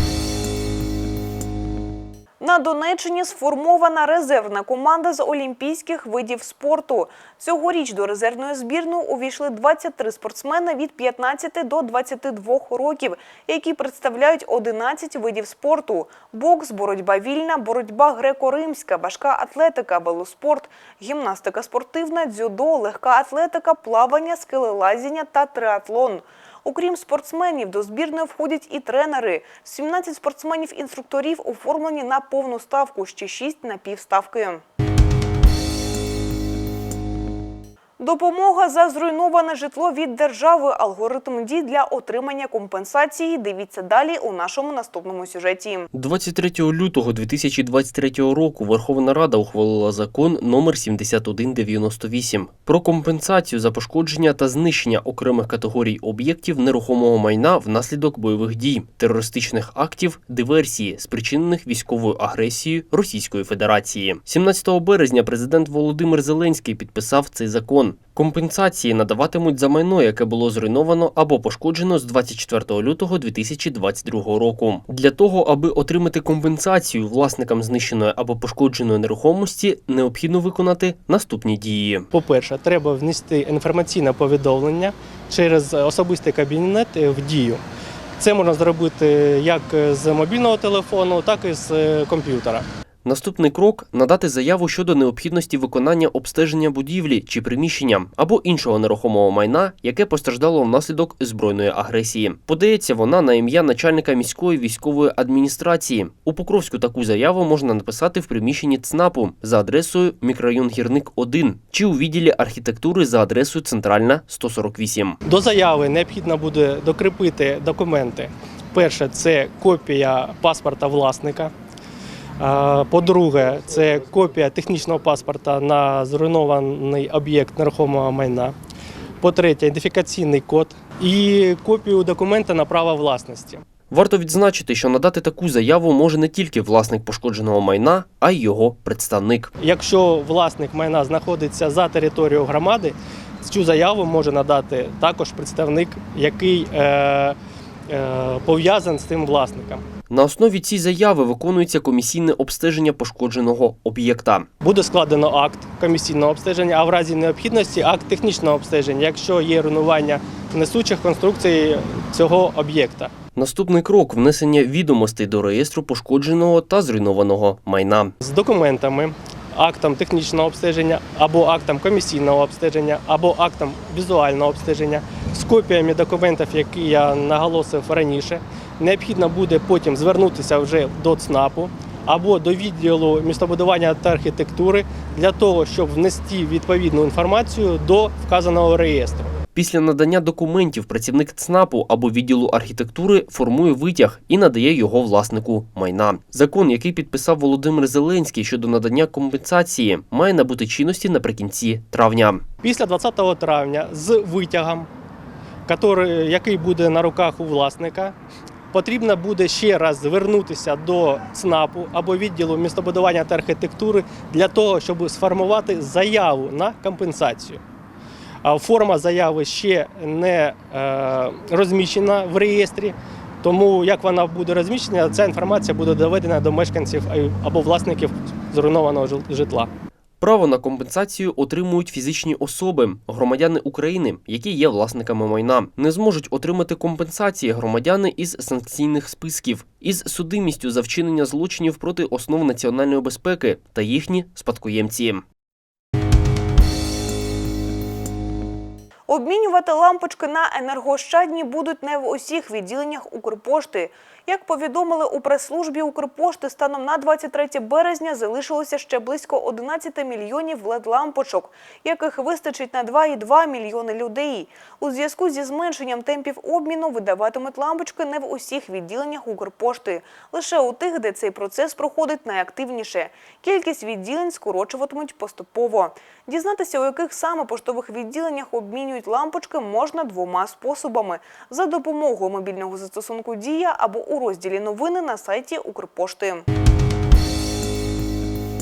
На Донеччині сформована резервна команда з олімпійських видів спорту. Цьогоріч до резервної збірної увійшли 23 спортсмени від 15 до 22 років, які представляють 11 видів спорту: бокс, боротьба вільна, боротьба греко-римська, важка атлетика, велоспорт, гімнастика спортивна, дзюдо, легка атлетика, плавання, скелелазіння та триатлон. Окрім спортсменів, до збірної входять і тренери. 17 спортсменів-інструкторів оформлені на повну ставку, ще 6 на півставки. Допомога за зруйноване житло від держави. Алгоритм дій для отримання компенсації. Дивіться далі у нашому наступному сюжеті. 23 лютого 2023 року Верховна Рада ухвалила закон номер 7198 про компенсацію за пошкодження та знищення окремих категорій об'єктів нерухомого майна внаслідок бойових дій, терористичних актів, диверсії, спричинених військовою агресією Російської Федерації. 17 березня президент Володимир Зеленський підписав цей закон. Компенсації надаватимуть за майно, яке було зруйновано або пошкоджено з 24 лютого 2022 року. Для того, аби отримати компенсацію власникам знищеної або пошкодженої нерухомості, необхідно виконати наступні дії. По-перше, треба внести інформаційне повідомлення через особистий кабінет в дію. Це можна зробити як з мобільного телефону, так і з комп'ютера. Наступний крок надати заяву щодо необхідності виконання обстеження будівлі чи приміщення або іншого нерухомого майна, яке постраждало внаслідок збройної агресії. Подається вона на ім'я начальника міської військової адміністрації. У Покровську таку заяву можна написати в приміщенні ЦНАПу за адресою мікрорайон Гірник 1 чи у відділі архітектури за адресою Центральна 148. До заяви необхідно буде докріпити документи. Перше це копія паспорта власника. По-друге, це копія технічного паспорта на зруйнований об'єкт нерухомого майна. По-третє, ідентифікаційний код і копію документа на право власності. Варто відзначити, що надати таку заяву може не тільки власник пошкодженого майна, а й його представник. Якщо власник майна знаходиться за територією громади, цю заяву може надати також представник, який е, е, пов'язаний з тим власником. На основі цієї заяви виконується комісійне обстеження пошкодженого об'єкта. Буде складено акт комісійного обстеження, а в разі необхідності акт технічного обстеження, якщо є руйнування несучих конструкцій цього об'єкта. Наступний крок внесення відомостей до реєстру пошкодженого та зруйнованого майна. з документами, актом технічного обстеження або актом комісійного обстеження, або актом візуального обстеження, з копіями документів, які я наголосив раніше. Необхідно буде потім звернутися вже до ЦНАПу або до відділу містобудування та архітектури для того, щоб внести відповідну інформацію до вказаного реєстру. Після надання документів працівник ЦНАПу або відділу архітектури формує витяг і надає його власнику майна. Закон, який підписав Володимир Зеленський щодо надання компенсації, має набути чинності наприкінці травня. Після 20 травня з витягом, який- який буде на руках у власника, потрібно буде ще раз звернутися до ЦНАПу або відділу містобудування та архітектури для того, щоб сформувати заяву на компенсацію. Форма заяви ще не е, розміщена в реєстрі. Тому як вона буде розміщена, ця інформація буде доведена до мешканців або власників зруйнованого житла. Право на компенсацію отримують фізичні особи, громадяни України, які є власниками майна. Не зможуть отримати компенсації громадяни із санкційних списків, із судимістю за вчинення злочинів проти основ національної безпеки та їхні спадкоємці. Обмінювати лампочки на енергоощадні будуть не в усіх відділеннях Укрпошти. Як повідомили у прес-службі Укрпошти, станом на 23 березня залишилося ще близько 11 мільйонів LED-лампочок, яких вистачить на 2,2 мільйони людей. У зв'язку зі зменшенням темпів обміну видаватимуть лампочки не в усіх відділеннях Укрпошти, лише у тих, де цей процес проходить найактивніше. Кількість відділень скорочуватимуть поступово. Дізнатися, у яких саме поштових відділеннях обмінюють лампочки, можна двома способами: за допомогою мобільного застосунку Дія або у розділі новини на сайті Укрпошти.